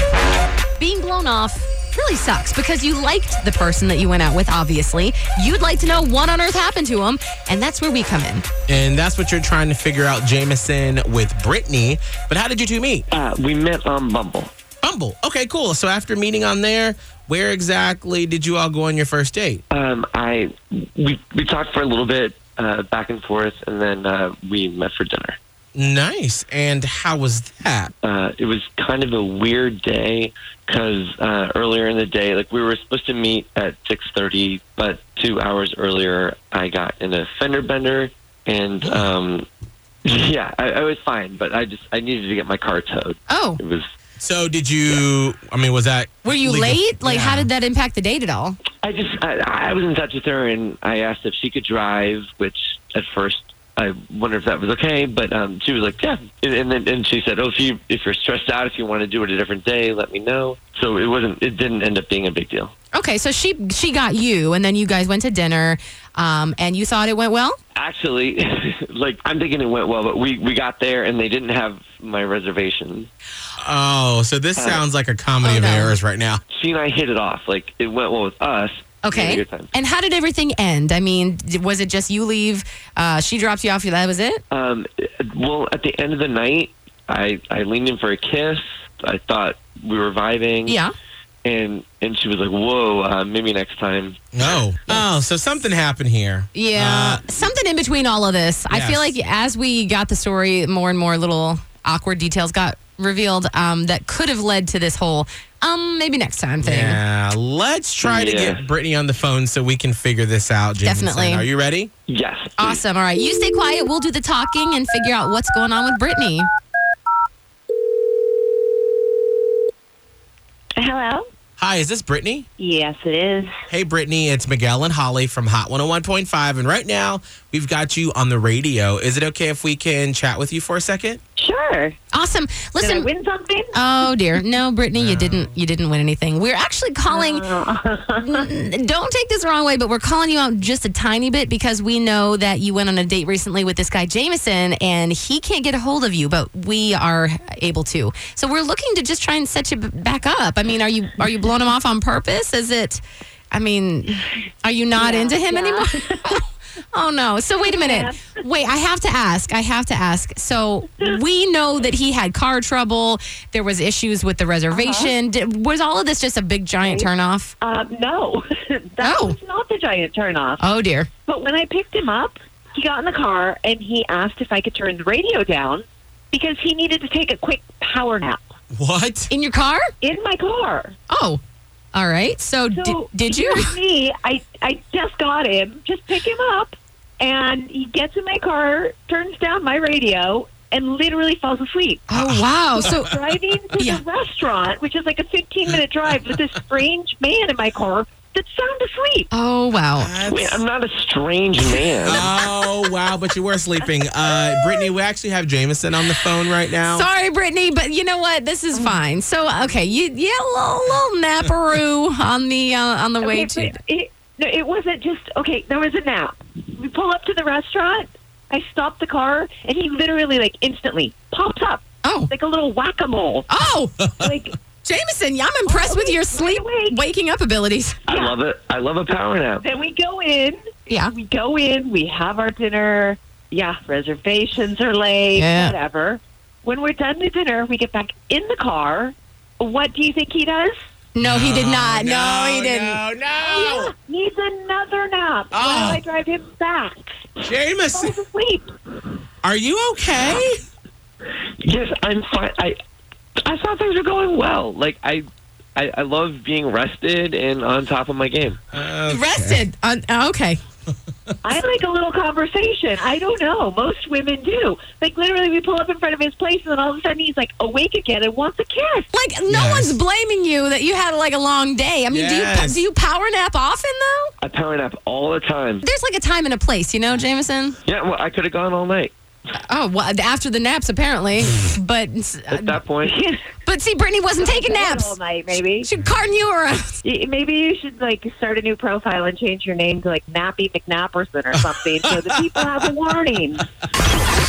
being blown off really sucks because you liked the person that you went out with, obviously. You'd like to know what on earth happened to him, and that's where we come in. And that's what you're trying to figure out, Jameson, with Brittany. But how did you two meet? Uh, we met on Bumble. Bumble. Okay, cool. So after meeting on there, where exactly did you all go on your first date? Um, I we we talked for a little bit uh, back and forth, and then uh, we met for dinner. Nice. And how was that? Uh, it was kind of a weird day because uh, earlier in the day, like we were supposed to meet at six thirty, but two hours earlier, I got in a fender bender, and um, yeah, I, I was fine, but I just I needed to get my car towed. Oh, It was So did you? I mean, was that? were you legal? late? Like, how Yeah. did that impact the date at all? I just I, I was in touch with her and I asked if she could drive, which at first I wonder if that was okay, but um, she was like, yeah, and, and then and she said, oh, if you if you're stressed out, if you want to do it a different day, let me know. So it wasn't it didn't end up being a big deal. Okay, so she she got you, and then you guys went to dinner, um, and you thought it went well. Actually, like I'm thinking it went well, but we we got there and they didn't have my reservation. Oh, so this sounds like a comedy Oh, of no. errors right now. She and I hit it off. Like it went well with us. We had a Okay, good time. and how did everything end? I mean, d- was it just you leave? Uh, she drops you off. That was it. Um, well, at the end of the night, I I leaned in for a kiss. I thought we were vibing. Yeah. and and she was like, "Whoa, uh, maybe next time." No. Oh, so something happened here. Yeah. Uh, Something in between all of this. I feel Yes. like as we got the story, more and more little awkward details got revealed um, that could have led to this whole um maybe next time thing. yeah. Let's try to Yeah. get Brittany on the phone so we can figure this out. Jameson. Definitely. Are you ready? Yes. please. Awesome. All right. You stay quiet. We'll do the talking and figure out what's going on with Brittany. Hello. Hi, is this Brittany? Yes, it is. Hey, Brittany, it's Miguel and Holly from Hot 101.5. And right now, we've got you on the radio. Is it okay if we can chat with you for a second? Sure. Awesome. Did I Listen. win something? Oh dear. No, Brittany, you didn't you didn't win anything. We're actually calling Don't take this the wrong way, but we're calling you out just a tiny bit because we know that you went on a date recently with this guy Jameson and he can't get a hold of you, but we are able to. So we're looking to just try and set you b- back up. I mean, are you are you blowing him off on purpose? Is it I mean, are you not into him anymore? Oh no. So wait a minute. Wait, I have to ask. I have to ask. So we know that he had car trouble. There was issues with Uh-huh. the reservation. Did, was all of this just a big giant turnoff? Um, no, that Oh. was not the giant turnoff. Oh dear. But when I picked him up, he got in the car and he asked if I could turn the radio down because he needed to take a quick power nap What? In your car? in my car. Oh. All right. So, di- So did you? here's me, I I just got him. Just pick him up, and he gets in my car, turns down my radio, and literally falls asleep. Oh wow. So driving to Yeah. the restaurant, which is like a 15 minute drive, with this strange man in my car that's sound asleep. Oh wow. Wait, I'm not a strange man. Oh, wow, but you were sleeping. Uh, Brittany, we actually have Jameson on the phone right now. Sorry, Brittany, but you know what? This is fine. So okay, you yeah, a little, little napperoo on the uh, on the way Okay, to. but it, no, it wasn't just okay. There was a nap. We pull up to the restaurant. I stop the car, and he literally like instantly pops up Oh like a little whack a mole. oh, Like Jameson, I'm Oh, impressed with your sleep awake. waking up abilities. I love it. I love a power nap. then we go in. Yeah. We go in. We have our dinner. Yeah, reservations are late. Yeah. Whatever. When we're done with dinner, we get back in the car. What do you think he does? No, he did not. No, he didn't. Oh, No, no. Needs another nap. Oh. Why do I drive him back? Jameson, Falls asleep. are you okay? Yes, I'm fine. I I thought things were going well. Like I I, I love being rested and on top of my game. Rested. Uh, okay. I like a little conversation. I don't know. Most women do. Like literally, we pull up in front of his place, and then all of a sudden he's like awake again and wants a kiss. Like no Yes. one's blaming you that you had like a long day. I mean, Yes. do you do you power nap often though? I power nap all the time. There's like a time and a place, you know, Jameson. Yeah, well, I could have gone all night Oh, well, after the naps apparently, but uh, at that point. but see, Brittany wasn't taking all naps. night, maybe. She carting you around. Y- Maybe you should like start a new profile and change your name to like Nappy McNapperson or something, so the people have a warning.